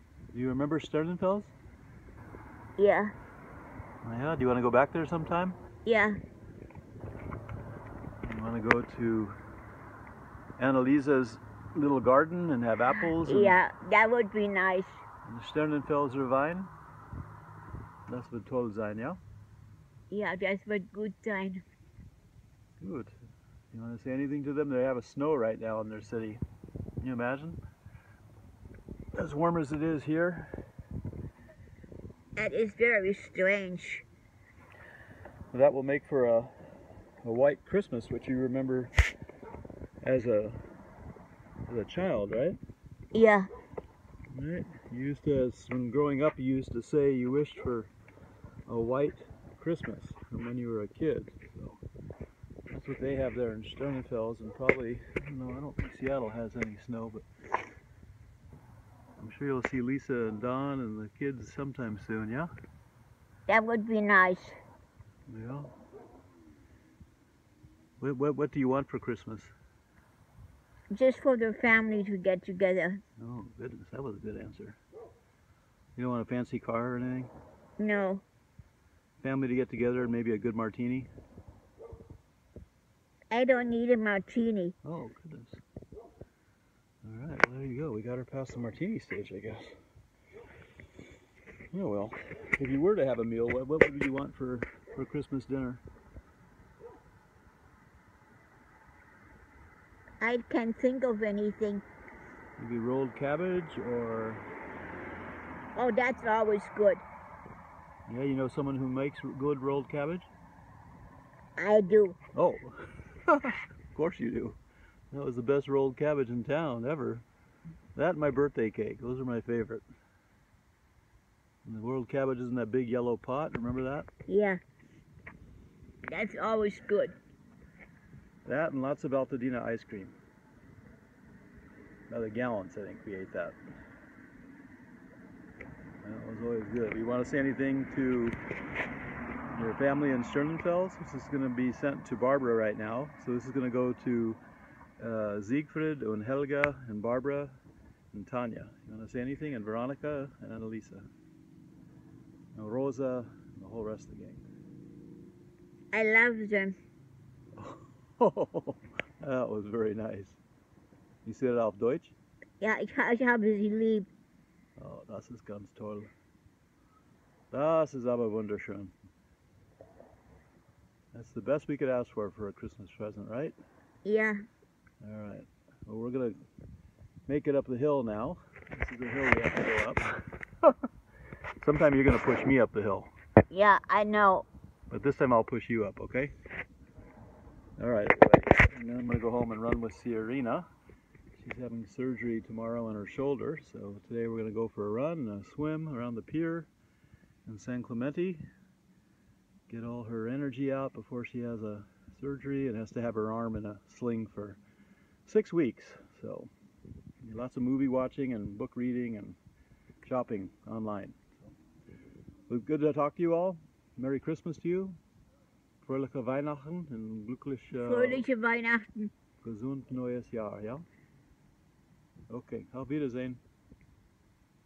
Do you remember Sternenfels? Yeah, yeah, do you want to go back there sometime? yeah, You want to go to Annalisa's little garden and have apples and, yeah, that would be nice. and Sternenfelser Wein? Das wird toll sein, ja? Yeah, that would good sein. Good. You want to say anything to them? They have a snow right now in their city. Can you imagine? As warm as it is here. That is very strange. That will make for a, a white Christmas, which you remember as a as a child, right? Yeah, Right. You used to, when growing up, you used to say you wished for a white Christmas from when you were a kid. So that's what they have there in Sternenfels, and probably, no, I don't think Seattle has any snow, but I'm sure you'll see Lisa and Don and the kids sometime soon. Yeah. that would be nice. Yeah. What, what, what do you want for Christmas? Just for the family to get together. Oh, goodness, that was a good answer. You don't want a fancy car or anything? No, Family to get together and maybe a good martini? I don't need a martini. Oh, goodness. All right, well, there you go. We got her past the martini stage, I guess. Yeah, well. If you were to have a meal, what, what would you want for, for Christmas dinner? I can't think of anything. Maybe rolled cabbage or, Oh, that's always good. yeah, you know someone who makes good rolled cabbage? I do. Oh, of course you do. That was the best rolled cabbage in town ever. That and my birthday cake. Those are my favorite. And the rolled cabbage is in that big yellow pot. Remember that? Yeah. That's always good. That and lots of Altadena ice cream. By the gallons, I think we ate that. That was always good. You want to say anything to your family in Sternenfels? This is going to be sent to Barbara right now. So this is going to go to uh, Siegfried and Helga and Barbara and Tanya. You want to say anything? And Veronica and Annalisa. And Rosa and the whole rest of the gang. I love them. Oh, that was very nice. You said it auf Deutsch? Ja, ich, ha- ich habe sie lieb. Oh, das ist ganz toll. Das ist aber wunderschön. That's the best we could ask for for a Christmas present, right? Yeah. All right. Well, we're gonna make it up the hill now. This is the hill we have to go up. Sometime you're gonna push me up the hill, Yeah, I know. but this time I'll push you up, okay? All right. And then I'm gonna go home and run with Ciarina. She's having surgery tomorrow on her shoulder, so today we're gonna go for a run and a swim around the pier in San Clemente. Get all her energy out before she has a surgery and has to have her arm in a sling for six weeks. So lots of movie watching and book reading and shopping online. So, good to talk to you all. Merry Christmas to you. Fröhliche Weihnachten und glücklich äh, uh, Fröhliche Weihnachten. gesund neues Jahr, ja? Okay, auf Wiedersehen.